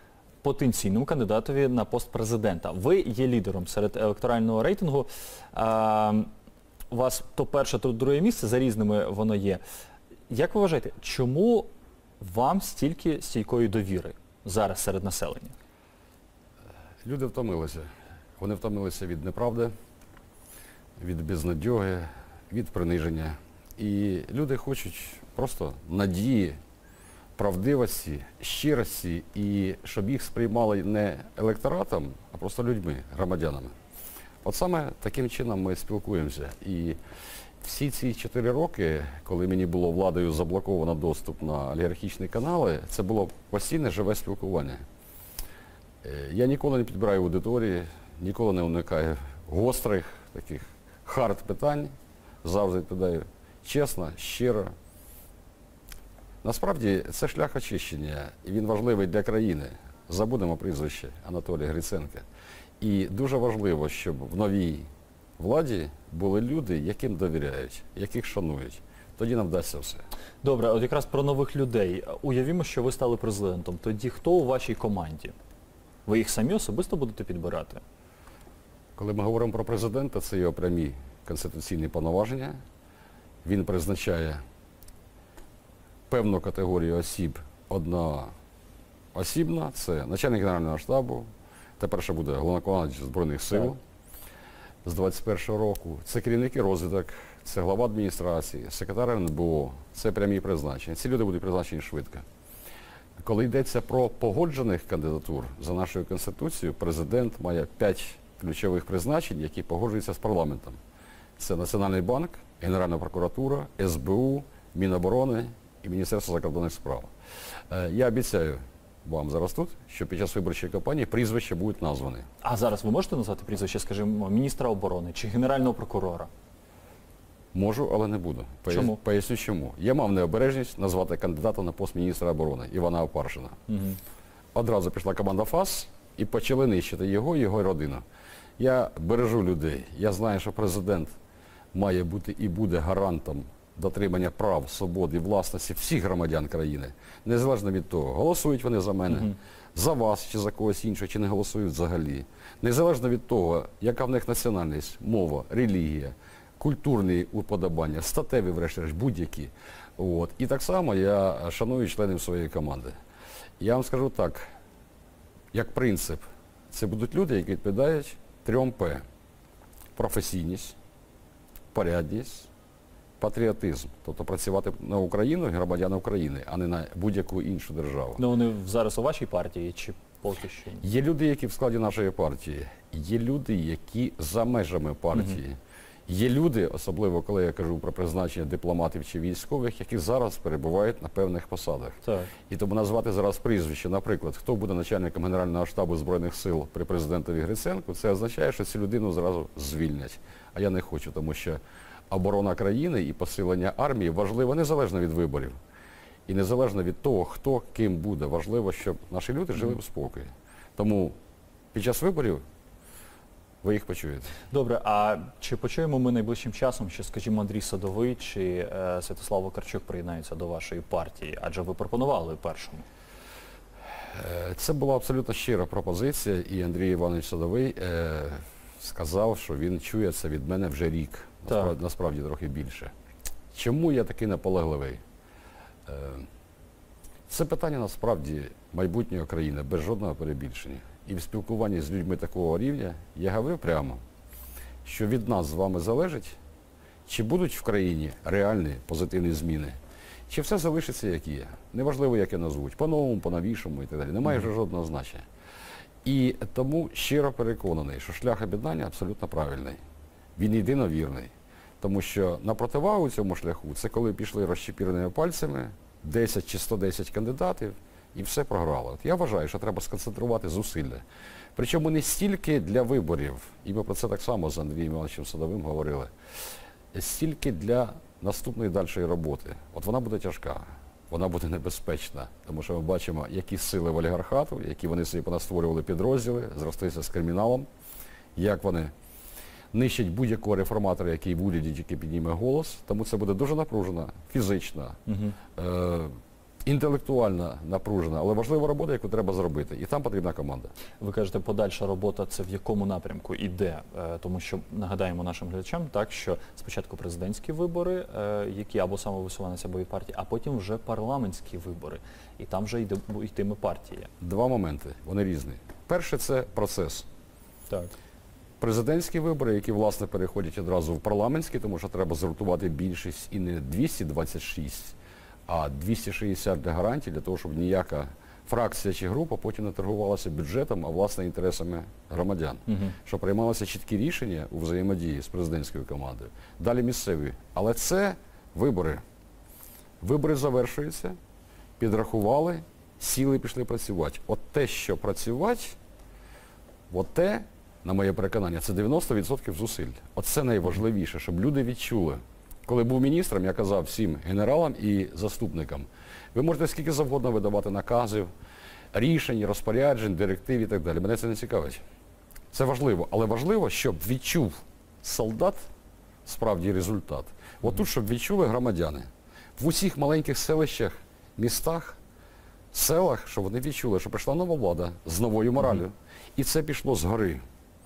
потенційному кандидатові на пост президента. Ви є лідером серед електорального рейтингу. Е, У вас то перше, то друге місце, за різними воно є. Як ви вважаєте, чому вам стільки стійкої довіри зараз серед населення? Люди втомилися. Вони втомилися від неправди, від безнадьоги, від приниження. І люди хочуть просто надії, правдивості, щирості, і щоб їх сприймали не електоратом, а просто людьми, громадянами. От саме таким чином ми спілкуємося. І всі ці чотири роки, коли мені було владою заблоковано доступ на олігархічні канали, це було постійне живе спілкування. Е, Я ніколи не підбираю аудиторії, ніколи не уникаю гострих таких хард питань, завжди відповідаю чесно, щиро. Насправді це шлях очищення, і він важливий для країни. Забудемо прізвище Анатолія Гриценка. І дуже важливо, щоб в новій владі були люди, яким довіряють, яких шанують. Тоді нам вдасться все. Добре, от якраз про нових людей. Уявімо, що ви стали президентом. Тоді хто у вашій команді? Ви їх самі особисто будете підбирати? Коли ми говоримо про президента, це його прямі конституційні повноваження. Він призначає певну категорію осіб одноосібно. Це начальник Генерального штабу, тепер ще буде головнокомандуючий Збройних сил Так. З 21 року. Це керівники розвиток, це глава адміністрації, секретар НБО, це прямі призначення. Ці люди будуть призначені швидко. Коли йдеться про погоджених кандидатур за нашою Конституцією, президент має п'ять ключових призначень, які погоджуються з парламентом. Це Національний банк, Генеральна прокуратура, СБУ, Міноборони і Міністерство закордонних справ. Е, Я обіцяю вам зараз тут, що під час виборчої кампанії прізвища будуть названі. А зараз ви можете назвати прізвище, скажімо, міністра оборони чи генерального прокурора? Можу, але не буду. Пояс- Чому? Поясню чому. Я мав необережність назвати кандидата на пост міністра оборони Івана Опаршина. Угу. Одразу пішла команда ФАС і почали нищити його і його родину. Я бережу людей. Я знаю, що президент має бути і буде гарантом дотримання прав, свободи і власності всіх громадян країни, незалежно від того, голосують вони за мене, за вас чи за когось іншого, чи не голосують взагалі. Незалежно від того, яка в них національність, мова, релігія, культурні уподобання, статеві, врешті-решт, будь-які. От. І так само я шаную членів своєї команди. Я вам скажу так, як принцип, це будуть люди, які відповідають трьом П. Професійність, порядність, патріотизм. Тобто працювати на Україну громадян України, а не на будь-яку іншу державу. Ну вони зараз у вашій партії чи поки що? Є люди, які в складі нашої партії, є люди, які за межами партії. Є люди, особливо коли я кажу про призначення дипломатів чи військових, які зараз перебувають на певних посадах. Так. І тому назвати зараз прізвище, наприклад, хто буде начальником Генерального штабу Збройних сил при президентові Гриценку, це означає, що цю людину зразу звільнять. А я не хочу, тому що оборона країни і посилення армії важливо незалежно від виборів. І незалежно від того, хто ким буде, важливо, щоб наші люди жили в спокої. Тому під час виборів ви їх почуєте. Добре, а чи почуємо ми найближчим часом, що, скажімо, Андрій Садовий чи е, Святослав Вакарчук приєднаються до вашої партії? Адже ви пропонували першому. Е, Це була абсолютно щира пропозиція, і Андрій Іванович Садовий е, сказав, що він чує це від мене вже рік, Так. насправді, насправді трохи більше. Чому я такий наполегливий? Е, це питання насправді майбутньої країни, без жодного перебільшення. І в спілкуванні з людьми такого рівня я говорив прямо, що від нас з вами залежить, чи будуть в країні реальні позитивні зміни, чи все залишиться як є. Неважливо, як я назвуть, по-новому, по-новішому і так далі. Немає вже жодного значення. І тому щиро переконаний, що шлях об'єднання абсолютно правильний. Він єдиновірний. Тому що на противагу цьому шляху це коли пішли розчепіреними пальцями 10 чи 110 кандидатів і все програло. От я вважаю, що треба сконцентрувати зусилля. Причому не стільки для виборів, і ми про це так само з Андрієм Івановичем Садовим говорили, стільки для наступної дальшої роботи. От вона буде тяжка. Вона буде небезпечна, тому що ми бачимо, які сили в олігархату, які вони собі понастворювали підрозділи, зростися з криміналом, як вони нищать будь-якого реформатора, який в уряді тільки підніме голос. Тому це буде дуже напружена, фізична, е, інтелектуальна напружена, але важлива робота, яку треба зробити. І там потрібна команда. Ви кажете, подальша робота це в якому напрямку іде? Е, Тому що нагадаємо нашим глядачам, так що спочатку президентські вибори, е, які або самовисуванець, або від партії, а потім вже парламентські вибори. І там вже йде йтиме партія. Два моменти, вони різні. Перше це процес. Так. Президентські вибори, які власне переходять одразу в парламентські, тому що треба згуртувати більшість і не 226, а 260 для гарантій, для того, щоб ніяка фракція чи група потім не торгувалася бюджетом, а власне інтересами громадян. Мгм. Щоб приймалися чіткі рішення у взаємодії з президентською командою. Далі місцеві. Але це вибори. Вибори завершуються, підрахували, сіли, і пішли працювати. От те, що працювати, от те, на моє переконання, це 90% зусиль. Оце найважливіше, щоб люди відчули. Коли був міністром, я казав всім генералам і заступникам, ви можете скільки завгодно видавати наказів, рішень, розпоряджень, директив і так далі. Мене це не цікавить. Це важливо, але важливо, щоб відчув солдат справді результат. От тут, щоб відчули громадяни. В усіх маленьких селищах, містах, селах, щоб вони відчули, що прийшла нова влада з новою моралю. І це пішло згори.